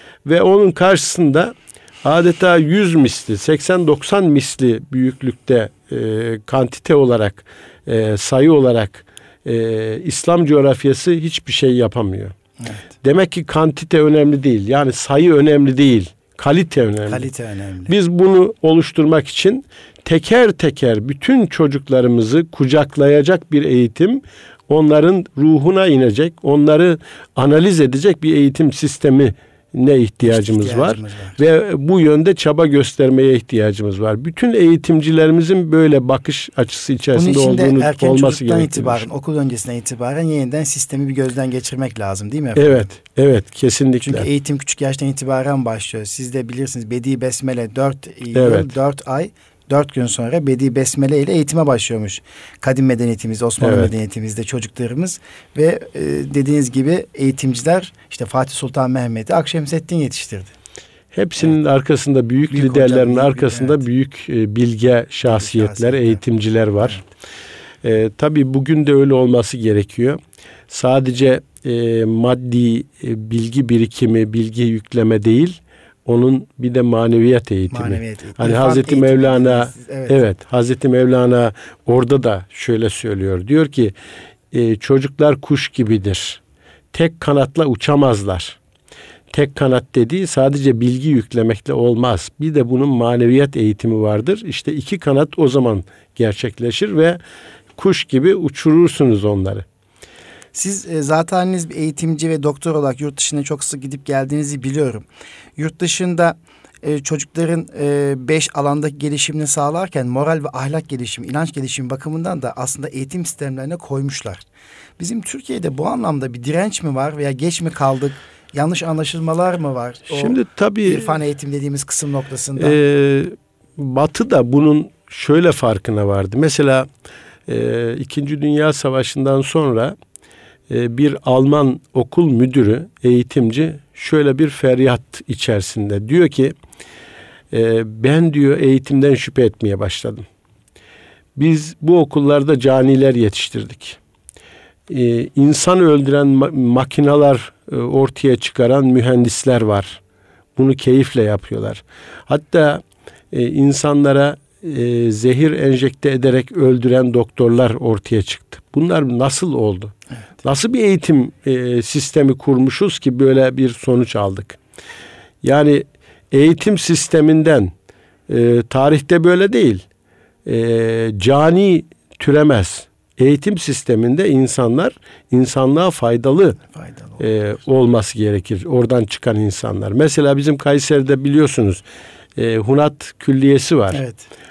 Ve onun karşısında adeta 100 misli, 80-90 misli büyüklükte e, kantite olarak, e, sayı olarak e, İslam coğrafyası hiçbir şey yapamıyor. Evet. Demek ki kantite önemli değil. Yani sayı önemli değil. Kalite önemli. Kalite önemli. Biz bunu oluşturmak için teker teker bütün çocuklarımızı kucaklayacak bir eğitim, onların ruhuna inecek, onları analiz edecek bir eğitim sistemi ne ihtiyacımız, ihtiyacımız var. var ve bu yönde çaba göstermeye ihtiyacımız var. Bütün eğitimcilerimizin böyle bakış açısı içerisinde Bunun olduğunu erken olması gerekiyor. itibaren, okul öncesinden itibaren yeniden sistemi bir gözden geçirmek lazım değil mi efendim? Evet, evet kesinlikle. Çünkü eğitim küçük yaştan itibaren başlıyor. Siz de bilirsiniz Bedi Besmele 4 yıl, evet. 4 ay dört gün sonra Bedi Besmele ile eğitime başlıyormuş. Kadim medeniyetimizde, Osmanlı evet. medeniyetimizde çocuklarımız ve e, dediğiniz gibi eğitimciler işte Fatih Sultan Mehmet'i Akşemseddin yetiştirdi. Hepsinin evet. arkasında büyük, büyük liderlerin hocam, arkasında evet. büyük e, bilge şahsiyetler, eğitimciler var. Evet. E, tabii bugün de öyle olması gerekiyor. Sadece e, maddi e, bilgi birikimi, bilgi yükleme değil, onun bir de maneviyat eğitimi. Maneviyat eğitimi. Hani İrfan Hazreti Mevlana evet. evet Hazreti Mevlana orada da şöyle söylüyor. Diyor ki e, çocuklar kuş gibidir. Tek kanatla uçamazlar. Tek kanat dediği sadece bilgi yüklemekle olmaz. Bir de bunun maneviyat eğitimi vardır. İşte iki kanat o zaman gerçekleşir ve kuş gibi uçurursunuz onları. Siz e, zaten bir eğitimci ve doktor olarak yurt dışına çok sık gidip geldiğinizi biliyorum. Yurt dışında e, çocukların e, beş alandaki gelişimini sağlarken moral ve ahlak gelişimi, inanç gelişimi bakımından da aslında eğitim sistemlerine koymuşlar. Bizim Türkiye'de bu anlamda bir direnç mi var veya geç mi kaldık? Yanlış anlaşılmalar mı var? O Şimdi tabii irfan eğitim dediğimiz kısım noktasında. E, Batı da bunun şöyle farkına vardı. Mesela e, İkinci Dünya Savaşı'ndan sonra bir Alman okul müdürü, eğitimci şöyle bir feryat içerisinde. Diyor ki e, ben diyor eğitimden şüphe etmeye başladım. Biz bu okullarda caniler yetiştirdik. E, insan öldüren makinalar ortaya çıkaran mühendisler var. Bunu keyifle yapıyorlar. Hatta insanlara zehir enjekte ederek öldüren doktorlar ortaya çıktı. Bunlar nasıl oldu? Evet. Nasıl bir eğitim e, sistemi kurmuşuz ki böyle bir sonuç aldık? Yani eğitim sisteminden e, tarihte böyle değil. E, cani türemez. Eğitim sisteminde insanlar insanlığa faydalı, faydalı e, olması gerekir. Oradan çıkan insanlar. Mesela bizim Kayseri'de biliyorsunuz e, Hunat Külliyesi var. Evet.